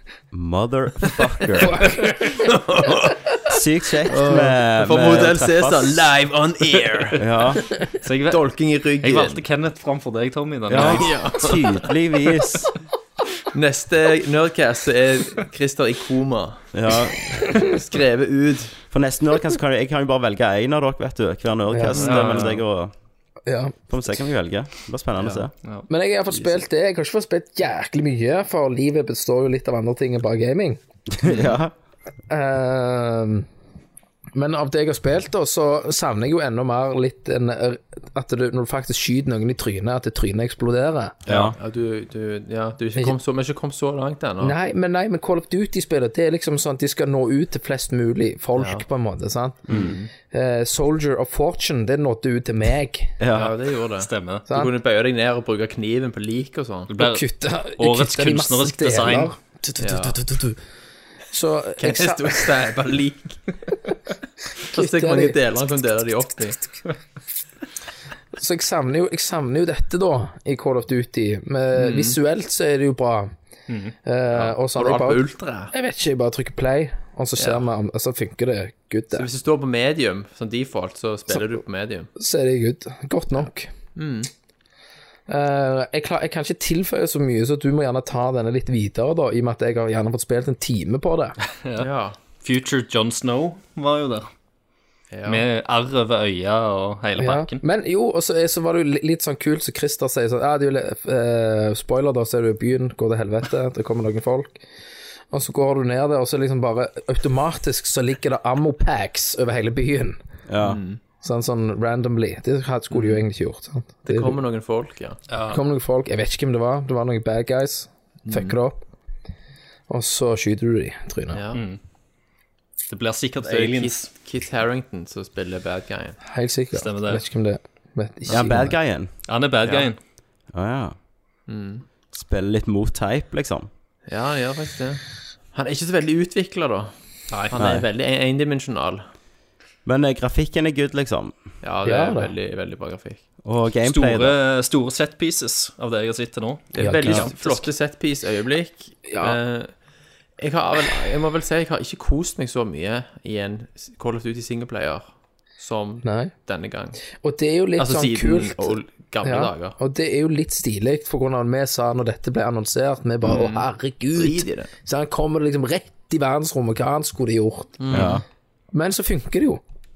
Motherfucker. Sykt kjekt med For med Modell å Cæsar, treffes. live on air. Ja, Så jeg, Dolking i jeg ryggen. valgte Kenneth framfor deg, Tommy. Denne. ja, gangen. tydeligvis. Neste Nerdcast så er Christer i koma. Ja, Skrevet ut. For neste Nerdcast kan jeg, jeg kan jo bare velge én av dere, vet du. Hver Nerdcast. Det er mellom deg og Ja. Får vi se hvem vi velger. Det blir spennende å se. Men jeg har fått spilt det. Jeg har ikke fått spilt jæklig mye, for livet består jo litt av andre ting enn bare gaming. ja. Ehm, men av det jeg har spilt, da, så savner jeg jo enda mer litt en, at du, når du faktisk skyter noen i trynet, at det trynet eksploderer. Ja. Ja, du, du, ja, du er ikke kom så, vi er ikke kommet så langt ennå. Nei, men, nei, men Call of Duty-spillet, det er liksom sånn at de skal nå ut til flest mulig folk, på en måte. sant? Mm. Eh, Soldier of Fortune, det nådde ut til meg. ja. Ja, det gjorde det. Stemmer. Du kunne bøye deg ned og bruke kniven på lik og sånn. Det ble Kutta, årets kutta de masse kunstnerisk deler. design. Tu, tu, tu, tu, tu, tu, tu. Så jeg sa- Kenneth og stabba lik. Fast jeg mange deler han kunne dele de opp i. Så jeg savner, jo, jeg savner jo dette, da, i Call of Duty. Men eh, Visuelt så er det jo bra. Eh, og så Mm. Har har du jeg alt på bare ultra? Jeg vet ikke, jeg bare trykker play, og så ser vi om altså, funker det good. Så Det. hvis du står på medium, som default, så spiller du på medium. Så er det good. Godt nok. Mm. Eh, jeg, klar, jeg kan ikke tilføye så mye, så du må gjerne ta denne litt videre, da, i og med at jeg har gjerne fått spilt en time på det. Ja. Future John Snow var jo der. Ja. Med arr over øya og hele Ja. pakken. Men jo, og så, er- så var det jo li- litt sånn kult som Christer sier sånn ja, det er jo, li- eh, Spoiler, da, så er du i byen, går til helvete, det kommer noen folk. Og så går du ned der, og så liksom bare automatisk så ligger det ammopacks over hele byen. ja. Mm. Sånn, sånn randomly. Det had- skulle de jo egentlig ikke gjort. Sant? Det kommer noen folk, ja. det kom noen folk, jeg vet ikke hvem det var, det var noen bad guys. Mm. Fucker det opp. Og så skyter du de, trynet. ja. Det blir sikkert Det er aliens. Keith, Keith Harrington som spiller bad guyen. Helt sikkert. Stemmer det. Vet ikke hvem det er. Vet ikke ja hvem bad det er. guyen. Han er bad guyen. Å ja. Spiller litt mot teip, liksom. Ja, han gjør faktisk det. Han er ikke så veldig utvikla, da. Nei. Han er veldig en- endimensjonal. Men eh, grafikken er good, liksom. Ja, det Ja, er da. veldig, veldig bra grafikk. Og gameplay. Store, da. store set pieces av det jeg har sett til nå. Det er Ja, veldig sånn gigantisk. flotte setpiece-øyeblikk. Ja. jeg, har vel, jeg må vel si jeg har ikke kost meg så mye i en Call of Duty singleplayer som Nei. denne gang. Og det er jo litt Altså sånn siden kult. old- gamle Ja, dager. og det er jo litt stilig, for hvordan vi sa når dette ble annonsert. Vi bare 'Å, Mm. Drit i herregud'. det. Så han kommer liksom rett i verdensrommet. Hva annet skulle de gjort? Mm. Ja. Men så funker det jo.